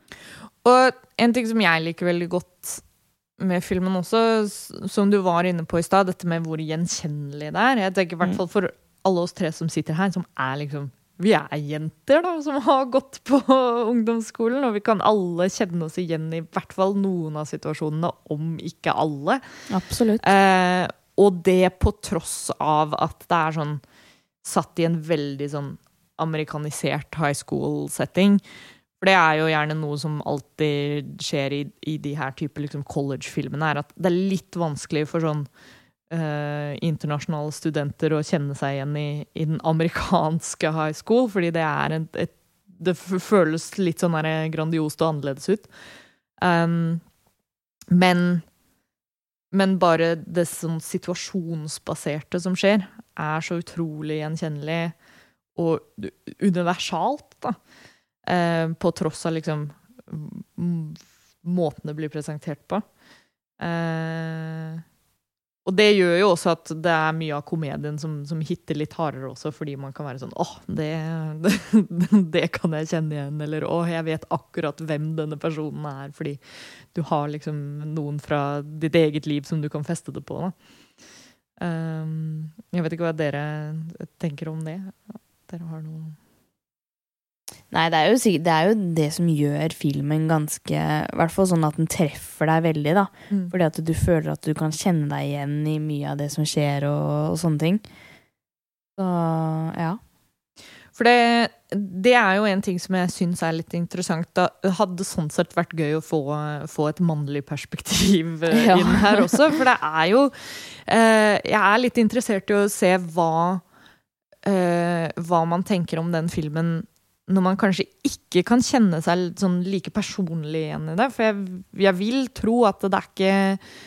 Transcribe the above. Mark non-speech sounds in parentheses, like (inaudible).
Og en ting som jeg liker veldig godt med filmen også, som du var inne på i stad, dette med hvor gjenkjennelig det er. Jeg tenker i hvert Mm. fall for alle oss tre som sitter her, som er liksom Vi er jenter, da, som har gått på (laughs) ungdomsskolen, og vi kan alle kjenne oss igjen i hvert fall noen av situasjonene, om ikke alle. Absolutt. Eh, og det på tross av at det er sånn satt i en veldig sånn amerikanisert high school-setting. For det er jo gjerne noe som alltid skjer i, i de her type liksom college-filmene, er at det er litt vanskelig for sånn uh, internasjonale studenter å kjenne seg igjen i, i den amerikanske high school, fordi det er en, et Det føles litt sånn her grandiost og annerledes ut. Um, men men bare det sånn situasjonsbaserte som skjer, er så utrolig gjenkjennelig og universalt, da. Eh, på tross av liksom måten det blir presentert på. Eh, og det gjør jo også at det er mye av komedien som, som hitter litt hardere også, fordi man kan være sånn åh, det, det, (laughs) det kan jeg kjenne igjen, eller åh, jeg vet akkurat hvem denne personen er, fordi du har liksom noen fra ditt eget liv som du kan feste det på. Um, jeg vet ikke hva dere tenker om det. Dere har noe Nei, det er, jo, det er jo det som gjør filmen ganske I hvert fall sånn at den treffer deg veldig, da. Fordi at du føler at du kan kjenne deg igjen i mye av det som skjer, og, og sånne ting. Så ja. For det, det er jo en ting som jeg syns er litt interessant. Da hadde sånn sett vært gøy å få, få et mannlig perspektiv eh, (laughs) Ja. inn her også. For det er jo eh, Jeg er litt interessert i å se hva eh, Hva man tenker om den filmen når man kanskje ikke kan kjenne seg sånn like personlig igjen i det. For jeg, jeg vil tro at det er ikke